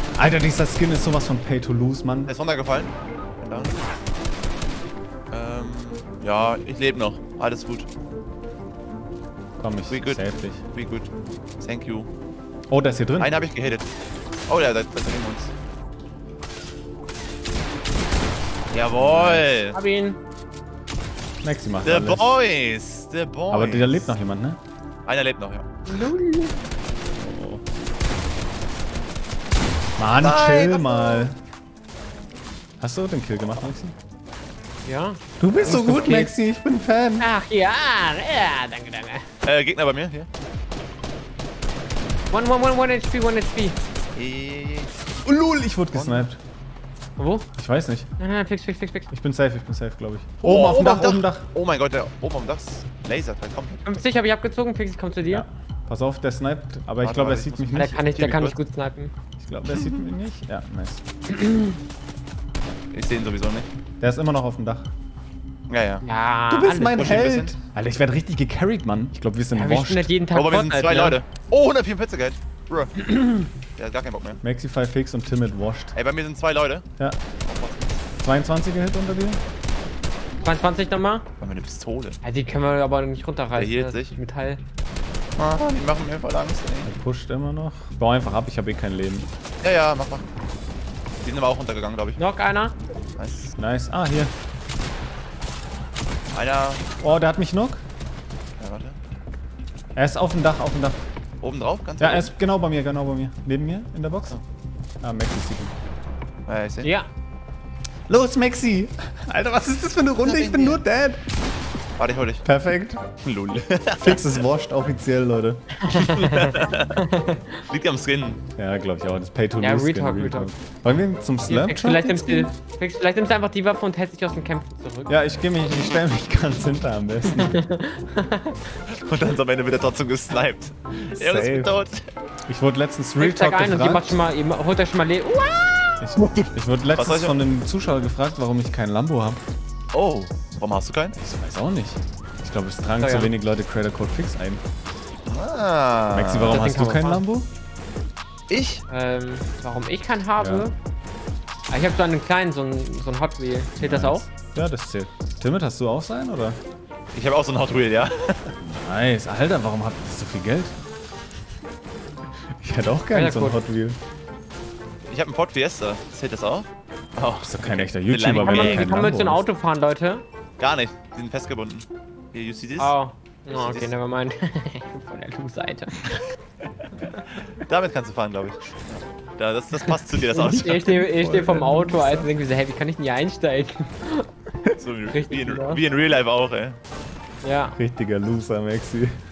Alter, dieser Skin ist sowas von Pay to Lose, Mann. Der ist runtergefallen. Ähm, ja, ich lebe noch. Alles gut. Komm, ich We good. save dich. Wie gut. Thank you. Oh, der ist hier drin. Einen habe ich gehittet. Oh ja, da da sind uns. Jawohl. Hab ihn. Maxi macht The alles. Boys. The Boys. Aber da lebt noch jemand, ne? Einer lebt noch, ja. Mann, Nein, chill mal. Hast du den Kill gemacht, Maxi? Ja. Du bist so gut, okay. Maxi. Ich bin Fan. Ach ja, ja, danke, danke. Äh, Gegner bei mir, hier. One, one, one, one HP, one HP. Äh, Oh, lol, ich wurde gesniped. Wo? Ich weiß nicht. Nein, nein, fix, fix, fix, fix. Ich bin safe, ich bin safe, glaube ich. Oben auf dem Dach, oben Dach. Oh mein Gott, der oben am Dach ist lasert halt komplett. 50 habe ich abgezogen, Fix, ich komm zu dir. Ja. Pass auf, der sniped. Aber ich glaube, er sieht ich mich muss- Der nicht. kann nicht, der kann mich nicht gut snipen. Ich glaube, der sieht mich nicht. Ja, nice. Ich sehe ihn sowieso nicht. Der ist immer noch auf dem Dach. Ja, ja. Ja, Du bist alles mein Held. bisschen. Alter, ich werde richtig gecarried, Mann. Ich glaube, wir sind Ja, wir halt jeden Tag Oh, aber wir sind zwei ne? Leute. Oh, 144 Geld. Bro. Der hat gar keinen Bock mehr. Maxi 5 Fix und Timid washed. Ey, bei mir sind zwei Leute. Ja. 22 Hit unter dir. 22 nochmal. Bei mir eine Pistole. Ja, die können wir aber nicht runterreißen. Der hielt das sich. Metall. Ah, die machen mir voll Angst, ey. Er pusht immer noch. Ich bau einfach ab, ich habe eh kein Leben. Ja, ja, mach mal. Die sind aber auch runtergegangen, glaube ich. Noch einer. Nice. Nice. Ah, hier. Einer. Oh, der hat mich knock. Ja, warte. Er ist auf dem Dach, auf dem Dach. Oben drauf, ganz Ja, oben. er ist genau bei mir, genau bei mir. Neben mir in der Box. Ah, Maxi sieht ihn. Ja, ich seh. Ja. Los, Maxi! Alter, was ist das für eine Runde? Ich bin nur dead. Warte, ich hol dich. Perfekt. Lul. Fix ist washed offiziell, Leute. Liegt am Skin. Ja, glaube ich auch. Das Pay to Ja. Retalk, Skin, Retalk. Wollen wir zum Slam Fix, vielleicht, nimmst du, Fix, vielleicht nimmst du einfach die Waffe und hältst dich aus den Kämpfen zurück. Ja, ich gehe mich, ich stelle mich ganz hinter am besten. Und dann ist am Ende wieder trotzdem gesniped. Er ist tot. Ich wurde letztens Retalk ein und die macht gefragt. schon mal, ihr holt euch schon mal Le! Ich, ich wurde letztens von einem Zuschauer gefragt, warum ich kein Lambo habe. Oh, warum hast du keinen? Ich weiß auch nicht. Ich glaube, es tragen Ja, zu ja. wenig Leute Creator Code Fix ein. Ah. Maxi, warum das hast du kann kein man Lambo? Ich? Ähm, warum ich keinen habe? Ah, Ich habe so einen kleinen, so einen, so einen Hot Wheel. Zählt das auch? Ja, das zählt. Timid, hast du auch sein, oder? Ich habe auch so ein Hot Wheel, ja. Nice. Alter, warum habt ihr so viel Geld? Ich hätte auch gerne Ja, so ein gut. Hot Wheel. Ich habe einen Ford Fiesta. Zählt das auch? Oh, Ist doch kein echter YouTuber, wenn man, kein kann man mit so ein Lambo Auto fahren, Leute? Gar nicht. Die sind festgebunden. Hier, you see this? Oh. Oh, okay, never mind. Von der Lu-Seite. Damit kannst du fahren, glaube ich. Da, das, das passt zu dir, das Auto. Ich stehe ich steh vom Auto, also denke ich so, hey, wie kann ich denn hier einsteigen? So wie, Richtig, wie, in, wie in Real Life auch, ey. Ja. Richtiger Loser, Maxi.